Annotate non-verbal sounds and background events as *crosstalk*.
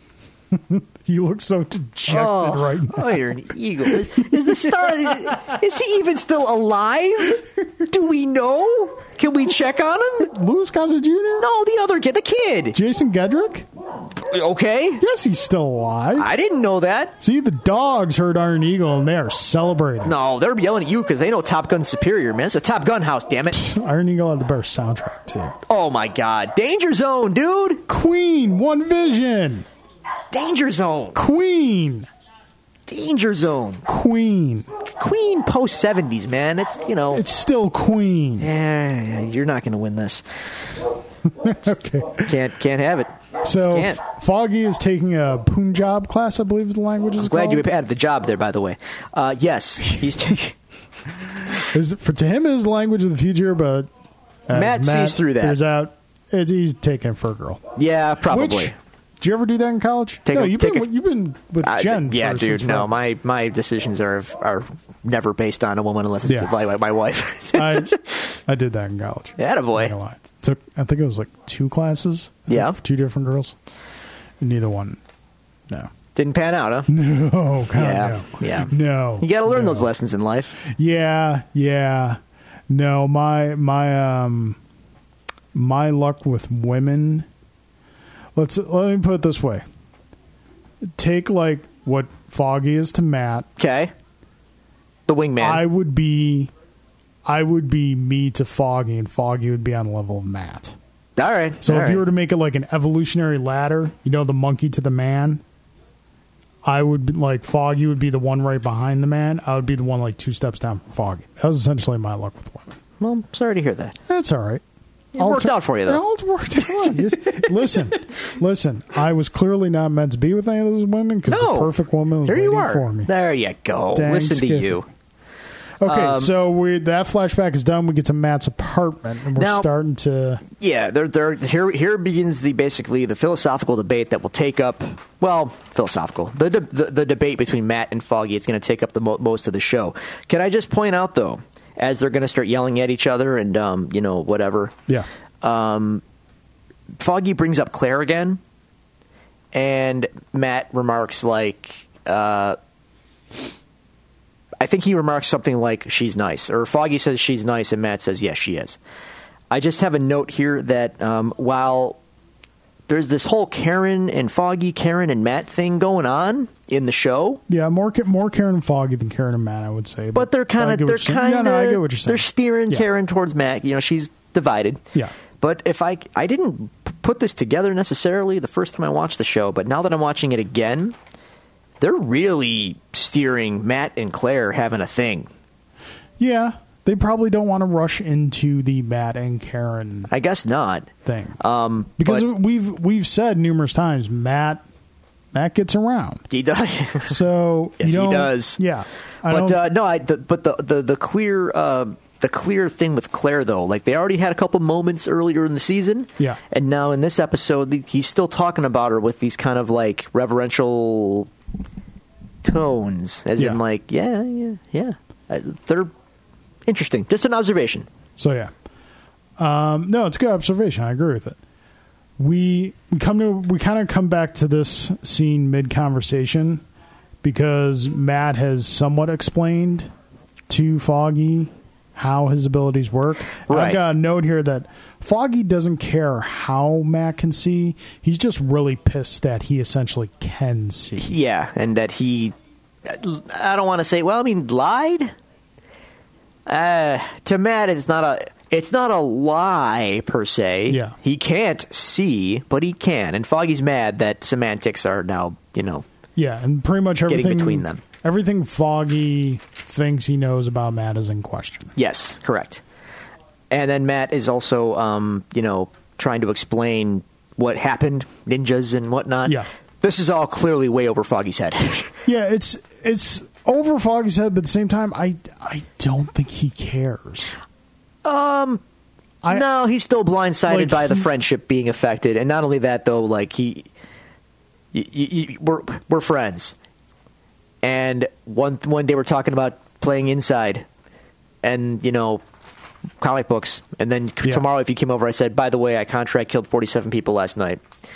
*laughs* You look so dejected oh! right now. Iron Eagle is, is the star. is he even still alive? Do we know? Can we check on him? Louis Casa Jr.? No, the other kid, the kid. Jason Gedrick? Okay, Yes, he's still alive. I didn't know that. See, the dogs heard Iron Eagle and they are celebrating. No, they're yelling at you because they know Top Gun's superior, man. It's a Top Gun house, damn it. Iron Eagle had the best soundtrack, too. Oh my God, Danger Zone, dude. Queen, One Vision. Danger Zone. Queen. Danger Zone. Queen. Queen post 70s, man. It's, you know, It's still Queen. eh, you're not going to win this. Okay. Can't can't have it. So Can't. Foggy is taking a Punjab class, I believe the language is Glad called. you added the job there, by the way. Uh, yes, he's *laughs* taking. Is- for to him it is language of the future, but as Matt sees through that. figures out it's, he's taking it for a girl. Yeah, probably. Which, did you ever do that in college? Take no, a- you've take been a- you've been with I- Jen. yeah, for- dude. since No, forever. my my decisions are are never based on a woman unless it's Yeah. my, my wife. *laughs* I, I did that in college. Not gonna Attaboy. lie. Took I think it was like two classes. I think, Yeah. for two different girls. Neither one. No. *laughs* Didn't pan out, huh? No. God, Yeah, no. yeah. No. You got to learn no. those lessons in life. Yeah, yeah. No, my my um my luck with women. Let's let me put it this way. Take like what Foggy is to Matt. Okay. The wingman. I would be I would be me to Foggy and Foggy would be on the level of Matt. all right. So all if you right. were to make it like an evolutionary ladder, you know, the monkey to the man, I would be like Foggy would be the one right behind the man. I would be the one like two steps down from Foggy. That was essentially my luck with women. well, I'm sorry to hear that. That's all right. It worked out for you, though. It all worked out. Just- *laughs* listen, listen. I was clearly not meant to be with any of those women because No, the perfect woman was There waiting you are. for me. There you go. Dang Listen to skippy. you. Okay, um, so we that flashback is done. We get to Matt's apartment, and we're Now- starting to. yeah, there, there, here, here begins the basically the philosophical debate that will take up. Well, philosophical the de- the, the debate between Matt and Foggy. It's going to take up the mo- most of the show. Can I just point out though, as they're going to start yelling at each other and um, you know whatever, Yeah, Um, Foggy brings up Claire again, and Matt remarks like, uh, I think he remarks something like, "She's nice," or Foggy says she's nice, and Matt says, "Yes, she is." I just have a note here that um, while there's this whole Karen and Foggy, Karen and Matt thing going on in the show, yeah. More Ca- more Karen Foggy than Karen and Matt, I would say. but they're I kind get of what they're you're saying. kind of No, no, I get what you're saying. they're steering Yeah. Karen towards Mac. You know, she's divided. Yeah. But if I I didn't p- put this together necessarily the first time I watched the show, but now that I'm watching it again, they're really steering Matt and Claire having a thing. Yeah, they probably don't want to rush into the Matt and Karen I guess not. thing Um, because but we've we've said numerous times Matt Matt gets around. he does. *laughs* So Yes, you he don't, does. Yeah, I but don't, uh, no, I, the, but the the the clear uh, the clear thing with Claire though, like they already had a couple moments earlier in the season, Yeah. and now in this episode, the- he's still talking about her with these kind of like reverential tones, as Yeah. in like, yeah, yeah, yeah, Uh, they're interesting. Just an observation. so yeah, um, no, it's a good observation. I agree with it. We we come to we kind of come back to this scene mid conversation because Matt has somewhat explained to Foggy how his abilities work. I've Right. got a note here that Foggy doesn't care how Matt can see. He's just really pissed that he essentially can see. Yeah, and that he, I don't want to say. Well, I mean, lied. Uh, to Matt, it's not a it's not a lie per se. Yeah. he can't see, but he can. And Foggy's mad that semantics are now you know Yeah, and pretty much everything between them. Everything Foggy thinks he knows about Matt is in question. Yes, correct. And then Matt is also, um, you know, trying to explain what happened, ninjas and whatnot. Yeah. This is all clearly way over Foggy's head. *laughs* Yeah, it's it's over Foggy's head, but at the same time, I I don't think he cares. Um, I no, he's still blindsided Like, by the he- friendship being affected, and not only that, though, like he, y y y we're we're friends, and one one day we're talking about playing inside, and you know, comic books, and then c- Yeah. tomorrow if you came over, I said, by the way, I contract killed forty seven people last night.